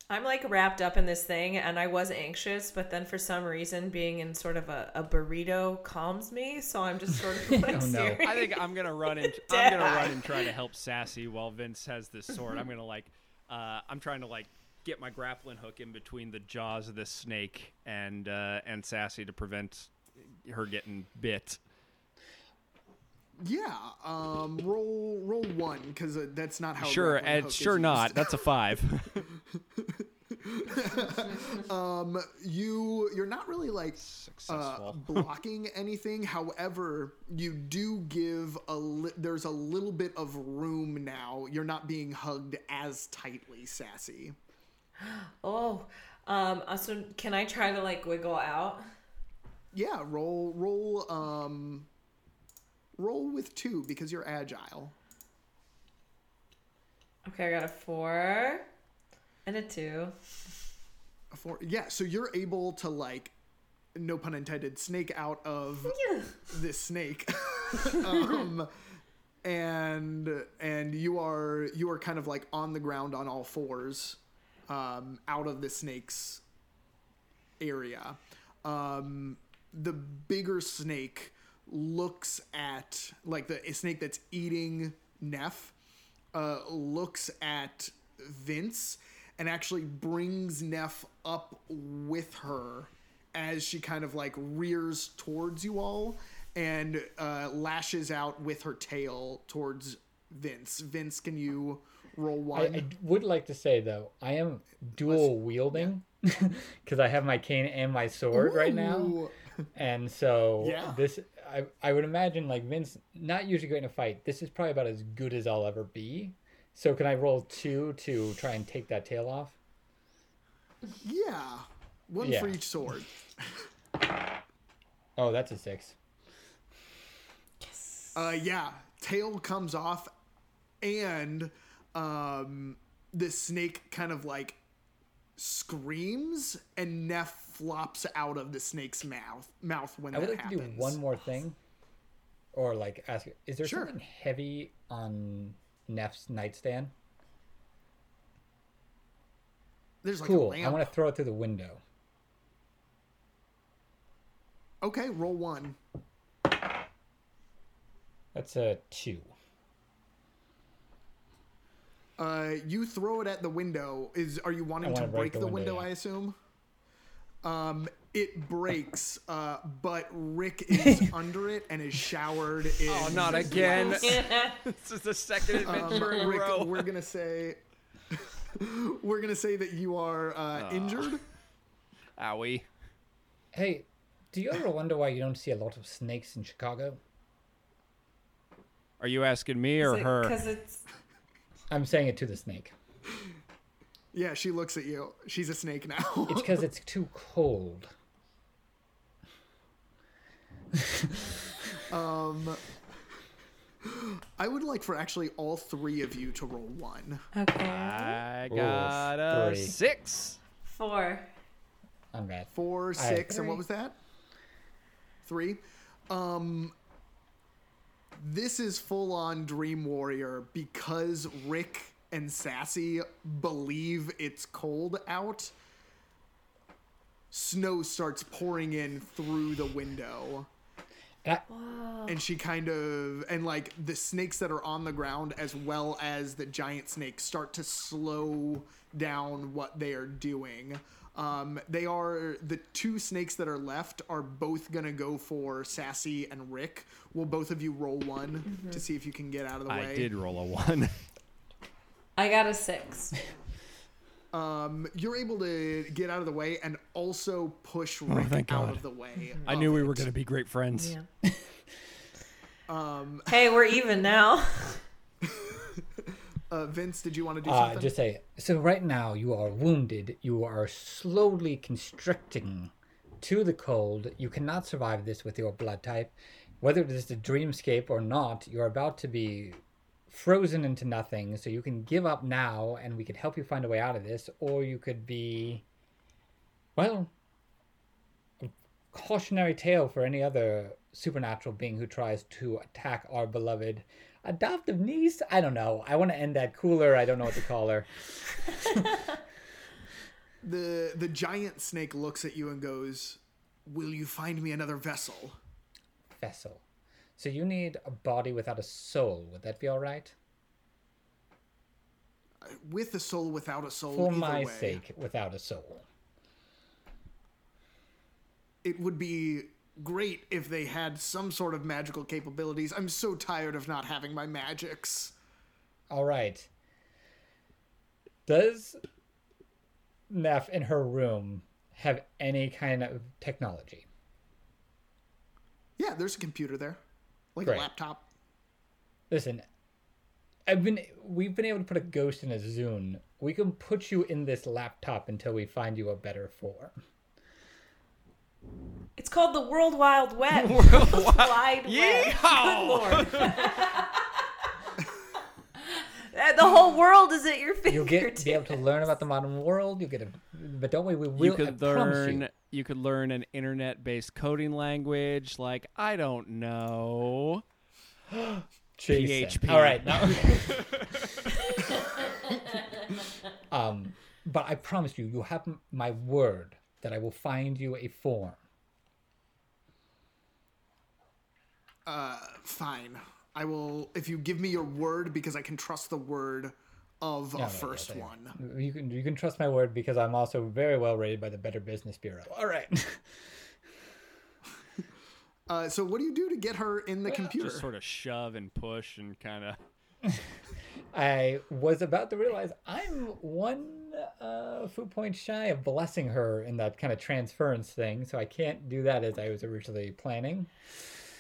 I'm like wrapped up in this thing and I was anxious, but then for some reason being in sort of a, a burrito calms me, so I'm just sort of like Oh, no. I think I'm gonna run and I'm gonna run and try to help Sassy while Vince has this sword. I'm gonna like, uh, I'm trying to like get my grappling hook in between the jaws of this snake and uh, and Sassy to prevent her getting bit. yeah. Um. Roll. Roll one because uh, that's not how. Sure, grappling hook it's is sure not. used. That's a five. Um. You. You're not really like. Uh, blocking anything. However, you do give a li- there's a little bit of room now. You're not being hugged as tightly, sassy. Oh, um, uh, so can I try to like wiggle out? Yeah, roll roll um roll with 2 because you're agile. Okay, I got a four and a two. A four. Yeah, so you're able to like no pun intended snake out of this snake. um and and you are you are kind of like on the ground on all fours um out of the snake's area. Um the bigger snake looks at like the snake that's eating Neff uh, looks at Vince and actually brings Neff up with her as she kind of like rears towards you all and uh, lashes out with her tail towards Vince. Vince, can you roll I, one? I would like to say though, I am dual wielding because I have my cane and my sword right now, and so Yeah. this I I would imagine like Vince not usually going to fight. This is probably about as good as I'll ever be. So can I roll two to try and take that tail off? Yeah. One Yeah. for each sword. Oh, that's a six. Yes. Uh, yeah, tail comes off, and um, the snake kind of like screams and Neff flops out of the snake's mouth mouth when I would like happens. to do one more thing, or like ask: Is there Sure. something heavy on Neff's nightstand? There's like Cool. I want to throw it through the window. Okay, roll one. That's a two. Uh, you throw it at the window. Is are you wanting to break, break the the, window, window? yeah. I assume. Um, it breaks, uh, but Rick is under it and is showered in. Oh, not again. this is the second Um, adventure in a row. we're gonna say. we're gonna say that you are uh, injured. Owie. Hey, do you ever wonder why you don't see a lot of snakes in Chicago? Are you asking me or her? Because it's I'm saying it to the snake. Yeah, she looks at you. She's a snake now. It's because it's too cold. Um, I would like for actually all three of you to roll one. okay. I got a three. six. Four. I'm bad. Four, I had six, and what was that? Three. Um, this is full on Dream Warrior because Rick and Sassy believe it's cold out. Snow starts pouring in through the window. And and she kind of and like the snakes that are on the ground as well as the giant snakes start to slow down what they are doing um, they are the two snakes that are left are both gonna go for sassy and rick will both of you roll one to see if you can get out of the way I did roll a one. I got a six. um, you're able to get out of the way and also push rick Oh, thank out God. of the way I knew we were going to be great friends. Yeah. um. Hey, we're even now. uh, vince did you want to do uh, something just say so. Right now, you are wounded. You are slowly constricting to the cold. You cannot survive this with your blood type. Whether it is a dreamscape or not, you're about to be frozen into nothing. So you can give up now, and we could help you find a way out of this, or you could be, well, a cautionary tale for any other supernatural being who tries to attack our beloved adoptive niece. I don't know. I want to end that cooler. I don't know what to call her. the the giant snake looks at you and goes will you find me another vessel Vessel. So you need a body without a soul. Would that be all right? Uh, with a soul without a soul For my way, sake, without a soul. it would be great if they had some sort of magical capabilities i'm so tired of not having my magics All right. Does Neff in her room have any kind of technology? yeah there's a computer there like Great. a laptop Listen, I've been we've been able to put a ghost in a Zune. We can put you in this laptop until we find you a better form. It's called the World Wild Web. World Wide Web. Good lord. Uh, the whole world is at your fingertips. You'll fingertips. get be able to learn about the modern world. You get a, but don't worry, We will. You I could promise learn. you. You. could learn an internet-based coding language, like I don't know. PHP. All right. Now. um, but I promise you, you have my word that I will find you a form. Uh fine i will if you give me your word because i can trust the word of a Yeah, yeah, first yeah. one You can you can trust my word because I'm also very well rated by the Better Business Bureau. All right. uh so what do you do to get her in the computer Just sort of shove and push and kind of. I was about to realize I'm one uh, FU point shy of blessing her in that kind of transference thing, so I can't do that as I was originally planning.